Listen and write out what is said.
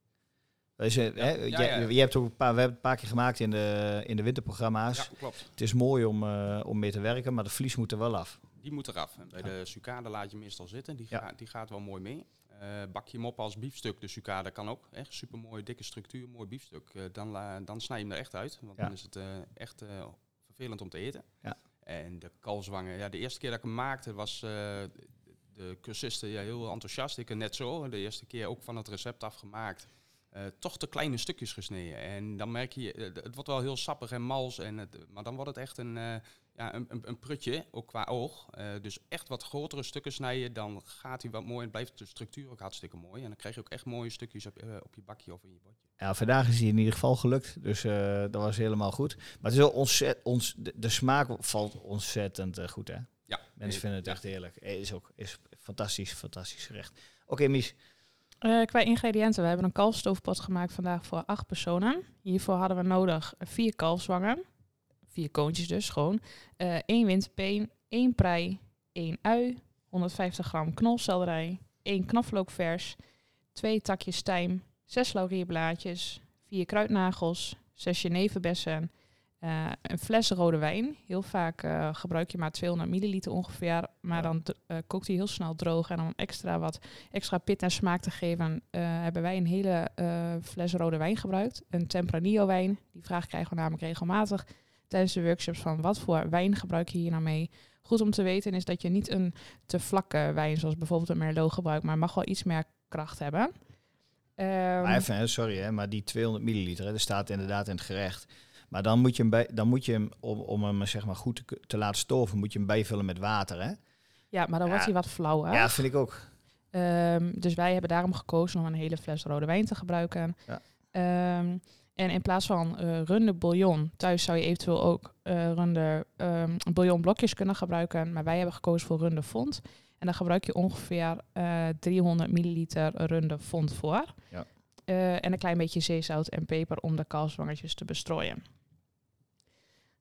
Dus, ja, hè, ja, ja, je, je, hebt ook een paar, we hebben het een paar keer gemaakt in de, in de winterprogramma's. Ja, klopt. Het is mooi om, uh, om mee te werken, maar de vlies moet er wel af. Die moet eraf. Bij de sucade laat je meestal zitten. Die, ga, die gaat wel mooi mee. Uh, bak je hem op als biefstuk, de sucade kan ook. Echt super mooie, dikke structuur, mooi biefstuk. Uh, dan, uh, dan snij je hem er echt uit, want ja. dan is het echt vervelend om te eten. Ja. En de kalzwangen, ja, de eerste keer dat ik hem maakte was de cursisten ja, heel enthousiast. Ik net zo, de eerste keer ook van het recept afgemaakt. toch te kleine stukjes gesneden. En dan merk je, het wordt wel heel sappig en mals. En het, maar dan wordt het echt een ja, een, een, een, prutje, ook qua oog. Uh, dus echt wat grotere stukken snijden, dan gaat hij wat mooi en blijft de structuur ook hartstikke mooi. En dan krijg je ook echt mooie stukjes op, uh, op je bakje of in je bordje. Ja, vandaag is hij in ieder geval gelukt, dus uh, dat was helemaal goed. Maar het is wel ontzettend, ons, de, de, smaak valt ontzettend goed, hè? Ja. Mensen vinden het ja. echt heerlijk. Is ook is fantastisch, fantastisch gerecht. Oké, okay, Mies. qua ingrediënten, we hebben een kalfstoofpot gemaakt vandaag voor acht personen. Hiervoor hadden we nodig vier kalfswangen vier koontjes dus gewoon. Uh, één winterpeen, één prei, één ui, 150 gram knolselderij, één knoflookvers, twee takjes tijm, zes laurierblaadjes, vier kruidnagels, zes jeneverbessen, uh, een fles rode wijn. Heel vaak uh, gebruik je maar 200 milliliter ongeveer, maar ja. dan uh, kookt hij heel snel droog. En om extra wat extra pit en smaak te geven, hebben wij een hele fles rode wijn gebruikt. Een Tempranillo wijn, die vraag krijgen we namelijk regelmatig tijdens de workshops van wat voor wijn gebruik je hier nou mee. Goed om te weten is dat je niet een te vlakke wijn, zoals bijvoorbeeld een Merlot gebruikt, maar mag wel iets meer kracht hebben. Um, maar even, sorry, hè, maar die 200 milliliter, dat staat inderdaad in het gerecht. Maar dan moet je hem, bij, dan moet je hem om, om hem zeg maar, goed te, te laten stoven, moet je hem bijvullen met water. Hè? Ja, maar dan ja. wordt hij wat flauwer. Ja, vind ik ook. Um, dus wij hebben daarom gekozen om een hele fles rode wijn te gebruiken. Ja. Um, en in plaats van uh, runde bouillon, thuis zou je eventueel ook uh, runde um, bouillonblokjes kunnen gebruiken. Maar wij hebben gekozen voor runde fond. En dan gebruik je ongeveer uh, 300 milliliter runde fond voor. Ja. En een klein beetje zeezout en peper om de kalfswangetjes te bestrooien.